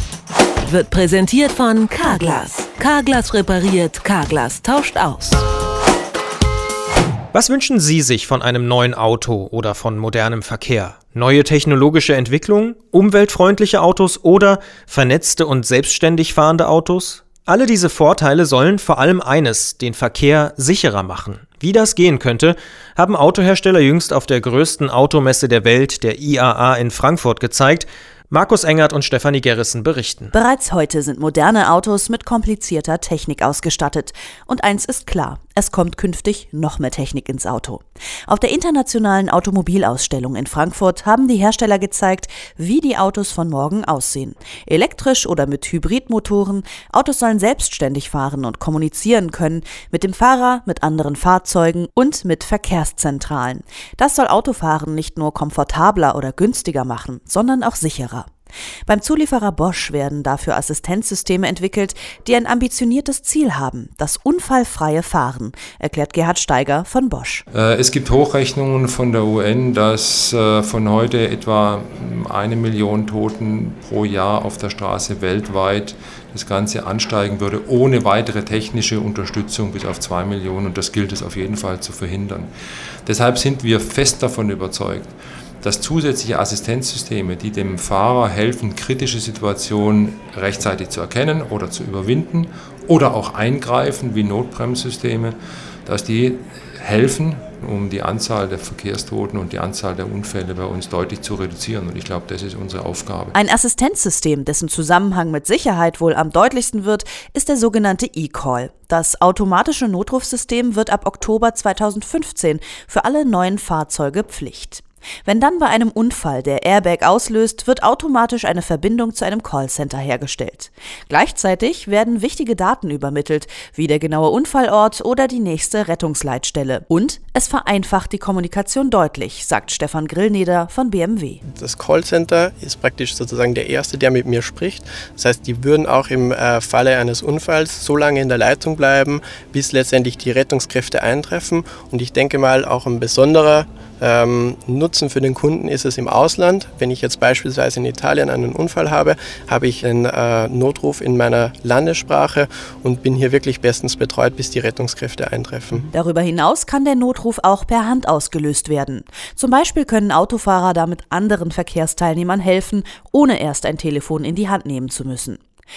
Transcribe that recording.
wird präsentiert von Carglass. Carglass repariert, Carglass tauscht aus. Was wünschen Sie sich von einem neuen Auto oder von modernem Verkehr? Neue technologische Entwicklungen, umweltfreundliche Autos oder vernetzte und selbstständig fahrende Autos? Alle diese Vorteile sollen vor allem eines, den Verkehr sicherer machen. Wie das gehen könnte, haben Autohersteller jüngst auf der größten Automesse der Welt, der IAA in Frankfurt, gezeigt Markus Engert und Stefanie Gerrissen berichten. Bereits heute sind moderne Autos mit komplizierter Technik ausgestattet. Und eins ist klar, es kommt künftig noch mehr Technik ins Auto. Auf der internationalen Automobilausstellung in Frankfurt haben die Hersteller gezeigt, wie die Autos von morgen aussehen. Elektrisch oder mit Hybridmotoren. Autos sollen selbstständig fahren und kommunizieren können mit dem Fahrer, mit anderen Fahrzeugen und mit Verkehrszentralen. Das soll Autofahren nicht nur komfortabler oder günstiger machen, sondern auch sicherer. Beim Zulieferer Bosch werden dafür Assistenzsysteme entwickelt, die ein ambitioniertes Ziel haben, das unfallfreie Fahren, erklärt Gerhard Steiger von Bosch. Äh, es gibt Hochrechnungen von der UN, dass äh, von heute etwa eine Million Toten pro Jahr auf der Straße weltweit das Ganze ansteigen würde, ohne weitere technische Unterstützung bis auf zwei Millionen. Und das gilt es auf jeden Fall zu verhindern. Deshalb sind wir fest davon überzeugt, dass zusätzliche Assistenzsysteme, die dem Fahrer helfen, kritische Situationen rechtzeitig zu erkennen oder zu überwinden oder auch eingreifen, wie Notbremssysteme, dass die helfen, um die Anzahl der Verkehrstoten und die Anzahl der Unfälle bei uns deutlich zu reduzieren. Und ich glaube, das ist unsere Aufgabe. Ein Assistenzsystem, dessen Zusammenhang mit Sicherheit wohl am deutlichsten wird, ist der sogenannte eCall. Das automatische Notrufsystem wird ab Oktober 2015 für alle neuen Fahrzeuge Pflicht. Wenn dann bei einem Unfall der Airbag auslöst, wird automatisch eine Verbindung zu einem Callcenter hergestellt. Gleichzeitig werden wichtige Daten übermittelt, wie der genaue Unfallort oder die nächste Rettungsleitstelle. Und es vereinfacht die Kommunikation deutlich, sagt Stefan Grillneder von BMW. Das Callcenter ist praktisch sozusagen der Erste, der mit mir spricht. Das heißt, die würden auch im äh, Falle eines Unfalls so lange in der Leitung bleiben, bis letztendlich die Rettungskräfte eintreffen. Und ich denke mal, auch ein besonderer ähm, Nutzen für den Kunden ist es im Ausland. Wenn ich jetzt beispielsweise in Italien einen Unfall habe, habe ich einen äh, Notruf in meiner Landessprache und bin hier wirklich bestens betreut, bis die Rettungskräfte eintreffen. Darüber hinaus kann der Notruf auch per Hand ausgelöst werden. Zum Beispiel können Autofahrer damit anderen Verkehrsteilnehmern helfen, ohne erst ein Telefon in die Hand nehmen zu müssen.